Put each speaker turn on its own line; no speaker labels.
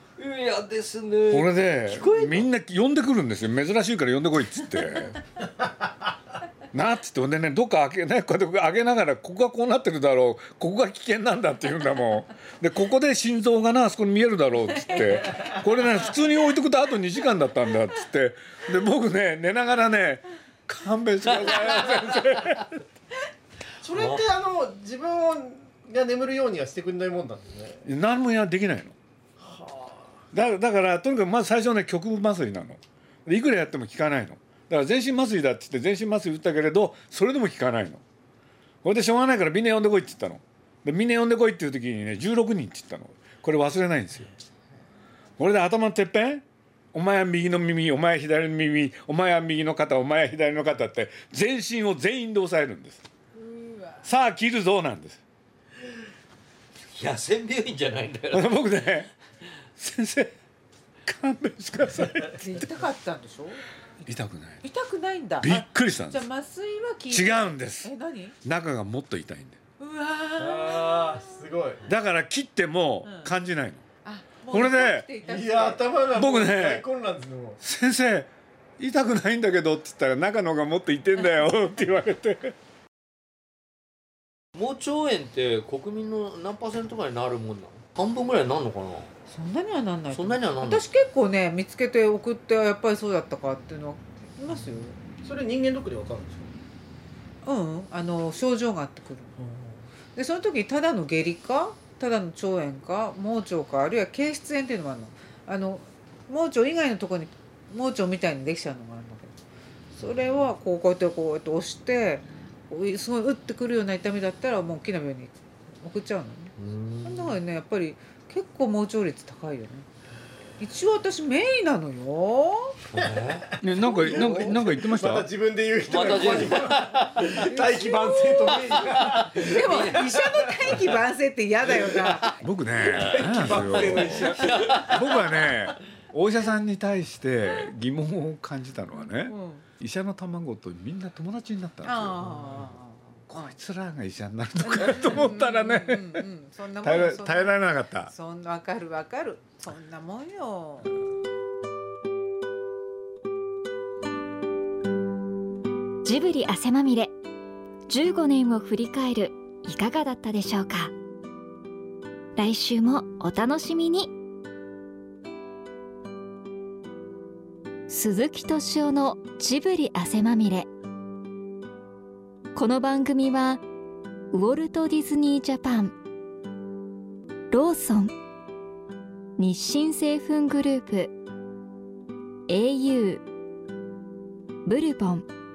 いやですね
これで
こえんの
みんな呼んでくるんですよ珍しいから呼んでこいっつってなっつってほんでねどっか開けねこうやって開けながらここがこうなってるだろうここが危険なんだって言うんだもんでここで心臓がなあそこに見えるだろうっつってこれね普通に置いとくとあと2時間だったんだっつってで僕ね寝ながらね勘弁してください先
それってあの自分をが眠るようにはしてくれないもんなんですね
生何もやできないのだだからとにかくまず最初はね局部麻酔なのでいくらやっても効かないのだから全身麻酔だっつって全身麻酔打ったけれどそれでも効かないのこれでしょうがないからみんな呼んでこいって言ったのでみんな呼んでこいっていう時にね16人って言ったのこれ忘れないんですよこれで頭のてっぺんお前は右の耳お前は左の耳お前は右の肩お前は左の肩って全身を全員で押さえるんですさあ切るぞなんです
野戦病院じゃないん だから
僕ね先生勘弁してください
痛かったんでしょ
痛くない
痛くないんだ
びっくりしたんで
じゃあ麻酔は効い
す違うんです
え何
中がもっと痛いんで
うわ
ああすごい
だから切っても
うん
感じないの、
あ
これで
いや頭が
僕ね
大混乱ですねもう
先生痛くないんだけどって言ったら中のがもっと痛いんだ よって言われて
盲腸炎って国民の何パーセントぐらいになるもんなの半分ぐらいになるのかな
そんなにはなんない
そんなにはなんない
私結構ね見つけて送ってやっぱりそうだったかっていうのはいますよ
それ人間ドックでわかるんです
う
よ
んうんあの症状があってくるでその時ただの下痢かただの腸炎か盲腸かあるいは憩室炎っていうのもあるのあの盲腸以外のところに盲腸みたいにできちゃうのがあるんだけどそれはこうこうやってこうやって押してこうすごい打ってくるような痛みだったらもう大きな病院に送っちゃうのね
う
だ
ん
からねやっぱり結構盲腸率高いよね一応私メインなのよ
え
ねなんかなんかなんか言ってま
また自分で言う人
ま
が
た自分
大器晩成と名医が
でも医者の大器晩成って嫌だよな
僕ねなんなん
晩成の医
ですよ
者
僕はねお医者さんに対して疑問を感じたのはね
うん
医者の卵とみんな友達になったんですよ
あ
こいつらが医者になるのかと思ったらね
うんうんうんそんなもん
耐え
よ
ら耐えられなかった
そんなわかるわかるそんなもんよ
ジブリ汗まみれ15年を振り返るいかがだったでしょうか来週もお楽しみに鈴木敏夫のジブリ汗まみれこの番組はウォルト・ディズニー・ジャパンローソン日清製粉グループ au ブルボン